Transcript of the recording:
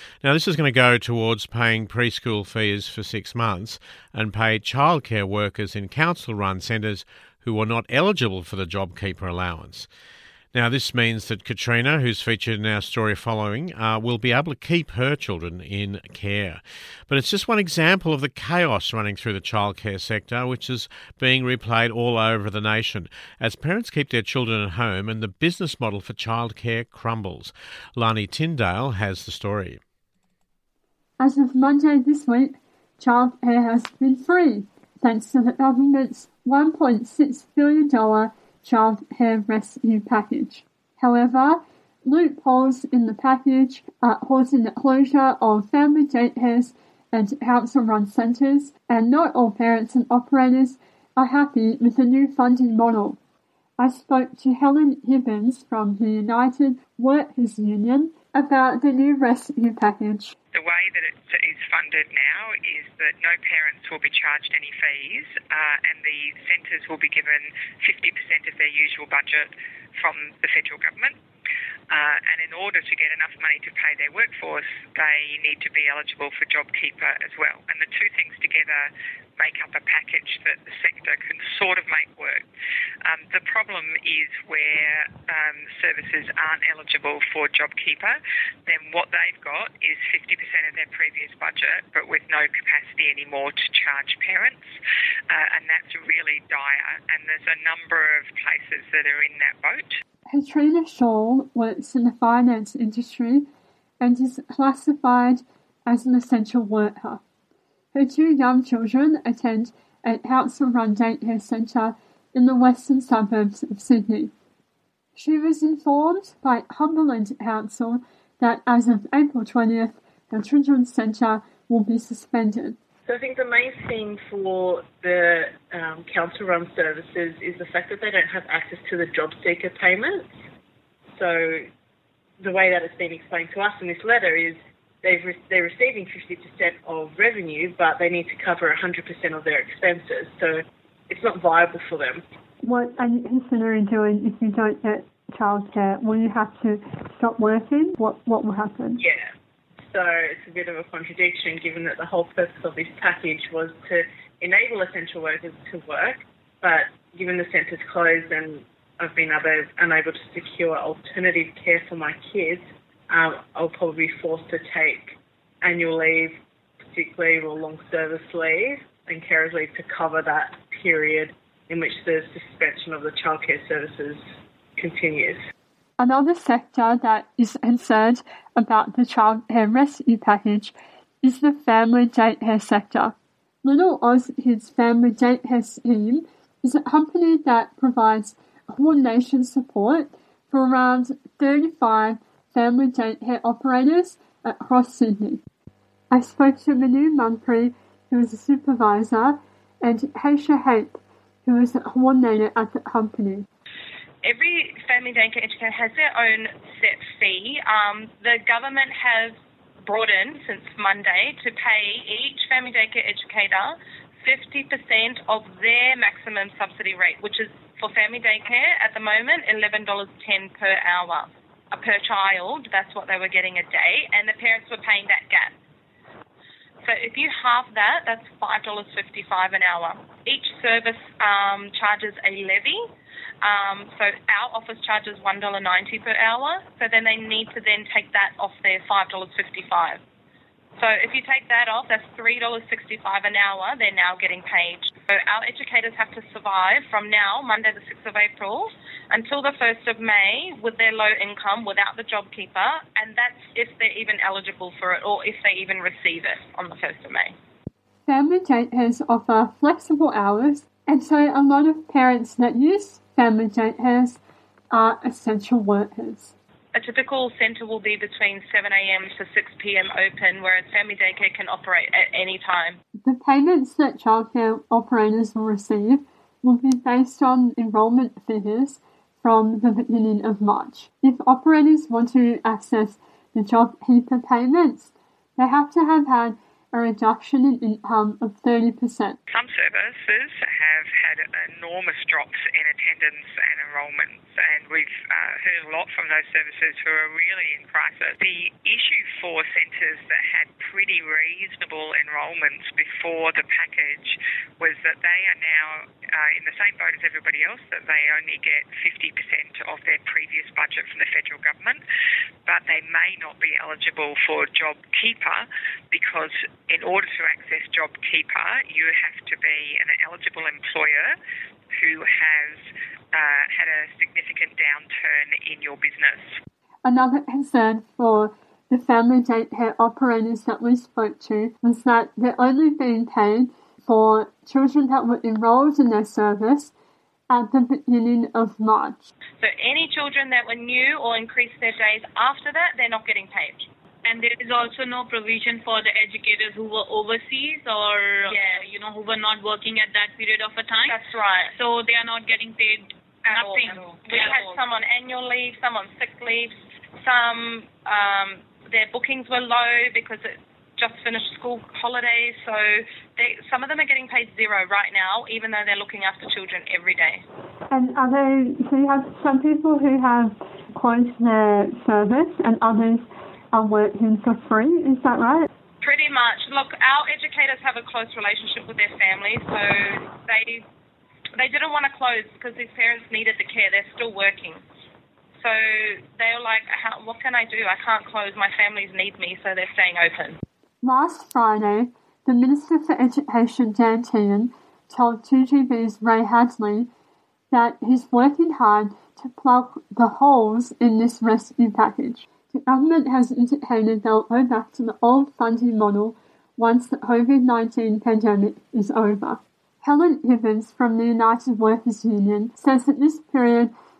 Now, this is going to go towards paying preschool fees for six months and pay childcare workers in council run centres who are not eligible for the JobKeeper allowance. Now, this means that Katrina, who's featured in our story following, uh, will be able to keep her children in care. But it's just one example of the chaos running through the childcare sector, which is being replayed all over the nation as parents keep their children at home and the business model for childcare crumbles. Lani Tyndale has the story. As of Monday this week, childcare has been free thanks to the government's $1.6 billion childcare rescue package. However, loopholes in the package uh, are causing the closure of family daycares and council-run centres, and not all parents and operators are happy with the new funding model. I spoke to Helen Gibbons from the United Workers Union about the new rescue package. The way that it is funded now is that no parents will be charged any fees uh, and the centres will be given 50% of their usual budget from the federal government. Uh, and in order to get enough money to pay their workforce, they need to be eligible for JobKeeper as well. And the two things together make up a package that the sector can sort of make work. Um, the problem is where um, services aren't eligible for JobKeeper, then what they've got is 50% of their previous budget, but with no capacity anymore to charge parents, uh, and that's really dire. And there's a number of places that are in that boat. Katrina Shaw works in the finance industry and is classified as an essential worker. Her two young children attend a council-run daycare centre in the western suburbs of Sydney. She was informed by Cumberland Council that as of April 20th, the Children's Centre will be suspended. So I think the main thing for the um, council-run services is the fact that they don't have access to the job seeker payments. So the way that it's been explained to us in this letter is they've re- they're receiving 50% of revenue, but they need to cover 100% of their expenses. So it's not viable for them. What are you considering doing if you don't get childcare? Will you have to stop working? What what will happen? Yeah. So it's a bit of a contradiction given that the whole purpose of this package was to enable essential workers to work, but given the centres closed and I've been able, unable to secure alternative care for my kids, um, I'll probably be forced to take annual leave, sick leave or long service leave and carers leave to cover that period in which the suspension of the childcare services continues. Another sector that is concerned about the childcare rescue package is the family daycare sector. Little Oz Kids Family Daycare Scheme is a company that provides coordination support for around 35 family daycare operators across Sydney. I spoke to Manu Mumphrey, who is a supervisor, and Haisha Hape, who is a coordinator at the company. Every family daycare educator has their own set fee. Um, the government has brought in since Monday to pay each family daycare educator 50% of their maximum subsidy rate, which is for family daycare at the moment $11.10 per hour. Uh, per child, that's what they were getting a day, and the parents were paying that gap. So if you halve that, that's $5.55 an hour. Each service um, charges a levy. Um, so our office charges $1.90 per hour. So then they need to then take that off their $5.55. So if you take that off, that's $3.65 an hour they're now getting paid. So our educators have to survive from now, Monday the 6th of April, until the 1st of May with their low income without the JobKeeper, and that's if they're even eligible for it or if they even receive it on the 1st of May. Family daycares offer flexible hours, and so a lot of parents that use family daycares are essential workers. A typical centre will be between 7am to 6pm open, whereas family daycare can operate at any time. The payments that childcare operators will receive will be based on enrolment figures from the beginning of March. If operators want to access the JobKeeper payments, they have to have had a reduction in income of 30%. Some services enormous drops in attendance and enrolments, and we've uh, heard a lot from those services who are really in crisis. The issue for centres that had pretty reasonable enrolments before the package was that they are now uh, in the same boat as everybody else, that they only get 50% of their previous budget from the federal government, but they may not be eligible for JobKeeper because in order to access JobKeeper, you have to be an eligible employer who has uh, had a significant downturn in your business. Another concern for the family daycare operators that we spoke to was that they're only being paid for children that were enrolled in their service at the beginning of March. So any children that were new or increased their days after that, they're not getting paid and there is also no provision for the educators who were overseas or yeah. you know who were not working at that period of a time. That's right. So they are not getting paid at nothing. All, We had all. some on annual leave, some on sick leave, some um, their bookings were low because it just finished school holidays. So they, some of them are getting paid zero right now, even though they're looking after children every day. And are they? So you have some people who have closed their service, and others are working for free, is that right? Pretty much. Look, our educators have a close relationship with their families, so they they didn't want to close because these parents needed the care. They're still working. So they were like, what can I do? I can't close. My families need me, so they're staying open. Last Friday, the Minister for Education, Dan Tehan, told 2GB's Ray Hadley that he's working hard to plug the holes in this rescue package. The government has indicated they'll go back to the old funding model once the COVID-19 pandemic is over. Helen Gibbons from the United Workers Union says that this period